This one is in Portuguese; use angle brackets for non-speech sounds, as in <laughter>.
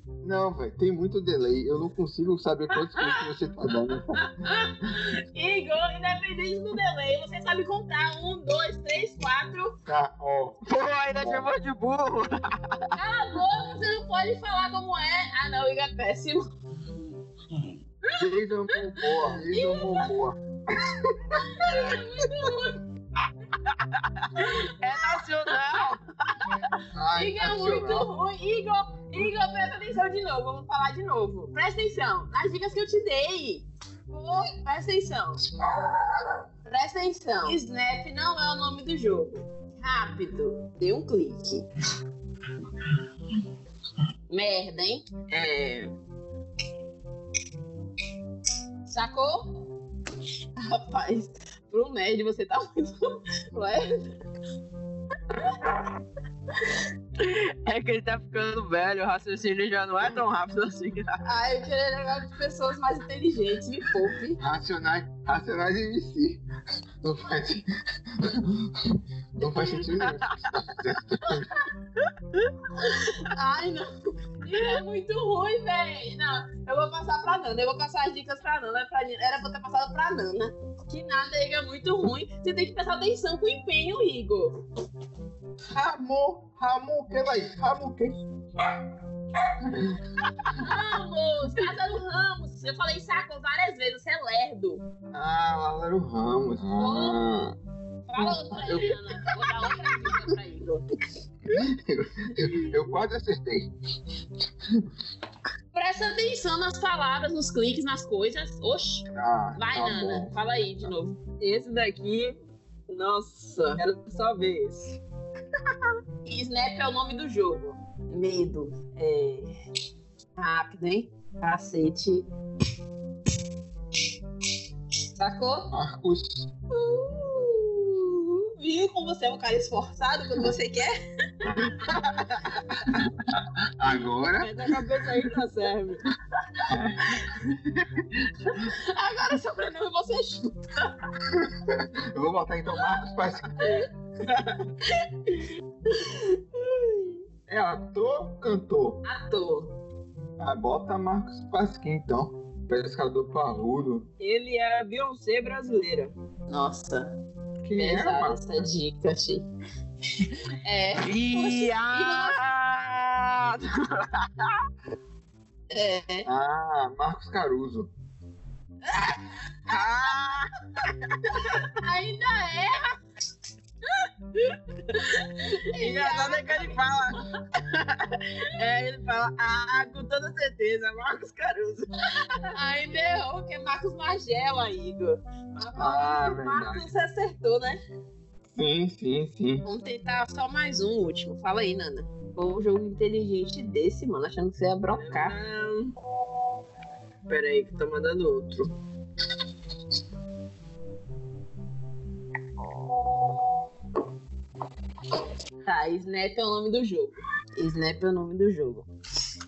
Não, velho, tem muito delay. Eu não consigo saber quantos cliques você tá dando. Igor, independente do delay, você sabe contar. Um, dois, três, quatro. Tá, ó. Pô, ainda chamou de burro. Agora você não pode falar como é. Ah, não, Igor é péssimo. Jason Momoa, Jason Momoa. É nacional. Ai, Igor é muito nacional. ruim. Igor, Igor, presta atenção de novo. Vamos falar de novo. Presta atenção nas dicas que eu te dei. Pô, presta atenção. Presta atenção. Snap não é o nome do jogo. Rápido, dê um clique. Merda, hein? É. Sacou? <laughs> Rapaz, pro nerd você tá muito. <laughs> Ué, É que ele tá ficando velho, o raciocínio já não é tão rápido assim. ai, eu queria levar de pessoas mais inteligentes, me poupe. Racionais, Racionais MC. Não faz, não faz sentido nenhum. Ai, não. Isso é muito ruim, véi. Não, eu vou passar pra Nana. Eu vou passar as dicas pra Nana. pra- Era pra eu ter passado pra Nana. Que nada, Igor, é muito ruim. Você tem que prestar atenção com empenho, Igor. Ramon, Ramon, que vai? Ramon, que? Ramos, Lázaro Ramos. Eu falei saco várias vezes, você é lerdo. Ah, Lázaro Ramos. Ah, Fala outra aí, Nana. Vou dar outra dica pra Igor. eu, eu quase acertei. Presta atenção nas palavras, nos cliques, nas coisas. Oxi, Ah, vai, tá Nana. bom. Fala aí de novo. Esse daqui, nossa, quero só ver esse. Snap é o nome do jogo. Medo. É. Rápido, hein? Cacete. Sacou? Marcos, Uh, viu como você é um cara esforçado quando você quer? <laughs> agora. Mas na É cabeça ainda serve. Agora o sobrenome você chuta. Eu vou botar então Marcos Pascal. <laughs> É ator, cantor. Ator. Ah, bota Marcos Pasquim, então. Pescador parrudo. Ele é a Beyoncé brasileira. Nossa, Quem é, pesada Marcos? essa dica, Chi. <laughs> É, Viado! é. Ah, Marcos Caruso. Ah, Ainda é. engraçado é que ele fala. É, ele fala, ah, com toda certeza, Marcos Caruso. Ainda errou, que é Marcos Magela, Igor. Ah, verdade. Marcos acertou, né? Sim, sim, sim. Vamos tentar só mais um último. Fala aí, Nana. Foi um jogo inteligente desse, mano, achando que você ia brocar. Pera aí, que tô mandando outro. Tá, Snap é o nome do jogo. Snap é o nome do jogo.